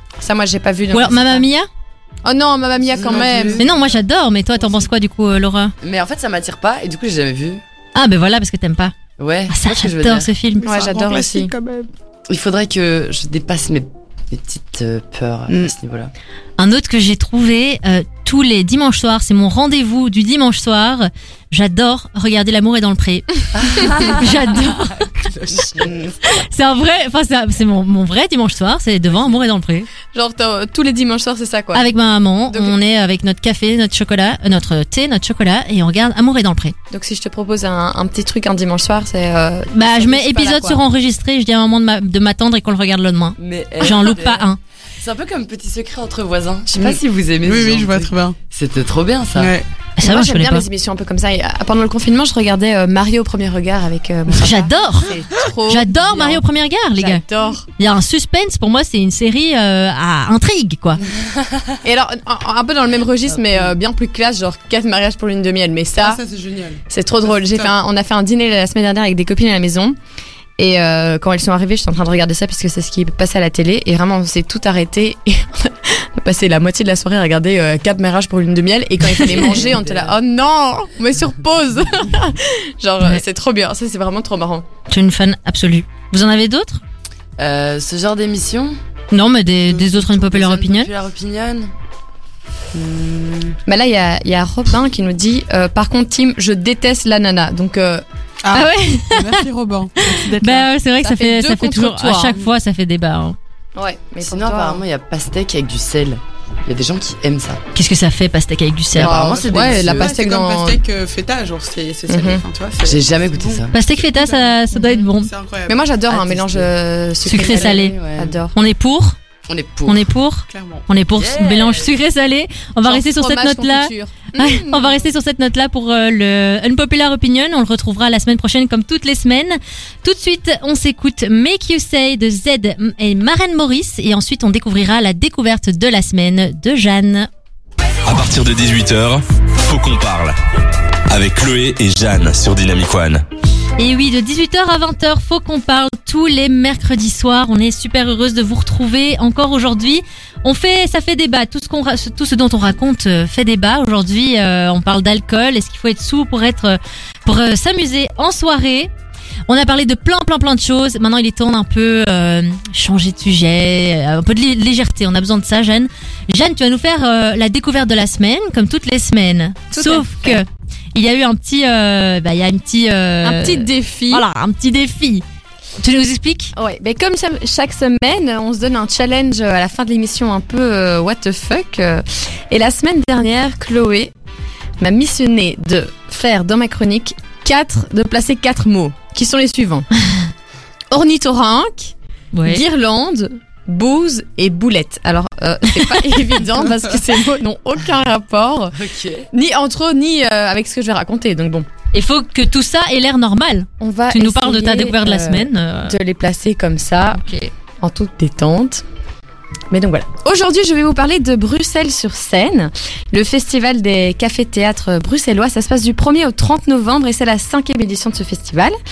Ça, moi, j'ai pas vu. donc Ou alors je sais Mamma pas. Mia Oh non, Mamma Mia quand Non même. plus. Mais non, moi j'adore, mais toi t'en penses quoi du coup, euh, Laura Mais en fait, ça m'attire pas et du coup, j'ai jamais vu. Ah, ben voilà, parce que t'aimes pas. Ouais, Ah, c'est ça, ce que je veux j'adore dire. ce film. Ouais, j'adore aussi. Quand même. Il faudrait que je dépasse mes, mes petites euh, peurs Mm. à ce niveau-là. Un autre que j'ai trouvé euh, tous les dimanches soirs, c'est mon rendez-vous du dimanche soir. J'adore regarder L'amour est dans le pré. J'adore. C'est un vrai, enfin c'est un- c'est mon, mon vrai dimanche soir, c'est devant Amour est dans le pré. Genre, t'as- tous les dimanches soirs, c'est ça, quoi. Avec ma maman, Donc- on est avec notre café, notre chocolat, euh, notre thé, notre chocolat et on regarde Amour est dans le pré. Donc, si je te propose un, un petit truc un dimanche soir, c'est. euh, Bah je mets suis pas là, épisode quoi. sur enregistré, je dis à maman de ma- de m'attendre et qu'on le regarde le lendemain. Mais Ah, J'en loupe pas un. C'est un peu comme petit secret entre voisins. Je sais Mm. pas si vous aimez. Oui, ce oui, genre je de vois truc. très bien. C'était trop bien ça. Ouais. Ça moi, va, je j'aime connais bien pas. les émissions un peu comme ça. Et, euh, pendant le confinement, je regardais euh, Mario au premier regard avec euh, mon papa. J'adore. C'est trop J'adore bien. Mario au premier regard, les gars. Oh, J'adore. Il y a un suspense, pour moi, c'est une série euh, à intrigue, quoi. Et alors, un, un peu dans le même registre, mais euh, bien plus classe, genre 4 mariages pour lune de miel. Mais ça, Ah, ça c'est génial. C'est trop drôle. J'ai fait un- on a fait un dîner la semaine dernière avec des copines à la maison. Et euh, quand elles sont arrivées, j'étais en train de regarder ça parce que c'est ce qui passait à la télé. Et vraiment, on s'est tout arrêté. Et on a passé la moitié de la soirée à regarder euh, quatre mariages pour une de miel. Et quand il fallait manger, on était là, oh non, on met sur pause. Genre, euh, Ouais. c'est trop bien. Ça, c'est vraiment trop marrant. Tu es une fan absolue. Vous en avez d'autres Euh, ce genre d'émission. Non, mais des, Euh, des autres unpopular opinion. Popular opinion. Hmm. Bah là, il y a, il y a Robin qui nous dit, euh, par contre, Tim, je déteste l'ananas. Donc, euh, Ah ouais Merci Robin. Merci d'être là. Bah ouais, c'est vrai que Ça ça fait, fait ça deux fait contre toujours, toi, à chaque hein. fois, ça fait débat. hein. ouais, mais pour Sinon, toi, apparemment, il y a pastèque avec du sel. Il y a des gens qui aiment ça. Qu'est-ce que ça fait, pastèque avec du sel Ah, apparemment, c'est ouais, délicieux. la Ouais, Ouais, c'est pastèque comme dans. pastèque euh, feta, genre c'est c'est salé. Mhm. Enfin, tu vois, c'est- J'ai jamais c'est goûté bon. ça. Pastèque feta, ça, ça doit être bon. C'est incroyable. Mais moi, j'adore Ah, un c'est- mélange euh, Sucré sucré-salé. salé. Ouais. J'adore. On est pour, On est pour. on est pour, clairement. on est pour ce Yeah. mélange sucré-salé. On va Genre rester sur cette fromage, note-là. confiture. Ouais, On va rester sur cette note-là pour euh, le Unpopular Opinion. On le retrouvera la semaine prochaine comme toutes les semaines. Tout de suite, on s'écoute Make You Say de Z et Maren Maurice. Et ensuite, on découvrira la découverte de la semaine de Jeanne. À partir de 18h, faut qu'on parle. Avec Chloé et Jeanne sur Dynamic One. Et oui, de 18h à 20h, faut qu'on parle tous les mercredis soirs. On est super heureuse de vous retrouver encore aujourd'hui. On fait, ça fait débat. Tout ce qu'on, ra- tout ce dont on raconte euh, fait débat. Aujourd'hui, euh, on parle d'alcool. Est-ce qu'il faut être sous pour être, euh, pour euh, s'amuser en soirée? On a parlé de plein, plein, plein de choses. Maintenant, il est temps d'un peu euh, changer de sujet, euh, un peu de lé- légèreté. On a besoin de ça, Jeanne. Jeanne, tu vas nous faire euh, la découverte de la semaine, comme toutes les semaines. Tout à Sauf que il y a eu un petit, euh, bah, il y a un petit, euh, Un petit défi. voilà, un petit défi. Tu nous expliques Ouais, mais comme cha- chaque semaine, on se donne un challenge à la fin de l'émission un peu euh, what the fuck. euh, Et la semaine dernière, Chloé m'a missionné de faire dans ma chronique quatre, de placer quatre mots qui sont les suivants ornithorynque, guirlande, bouse et boulette. Alors euh, c'est pas évident parce que ces mots n'ont aucun rapport, Ok. ni entre eux, ni euh, avec ce que je vais raconter. Donc bon, Il faut que tout ça ait l'air normal. on va. Tu nous parles de ta essayer, découverte de la euh, semaine. euh, de les placer comme ça, Ok. en toute détente. Mais donc voilà. Aujourd'hui, je vais vous parler de Bruxelles-sur-Seine. Le festival des cafés-théâtres bruxellois, ça se passe du 1er au 30 novembre et c'est la cinquième édition de ce festival.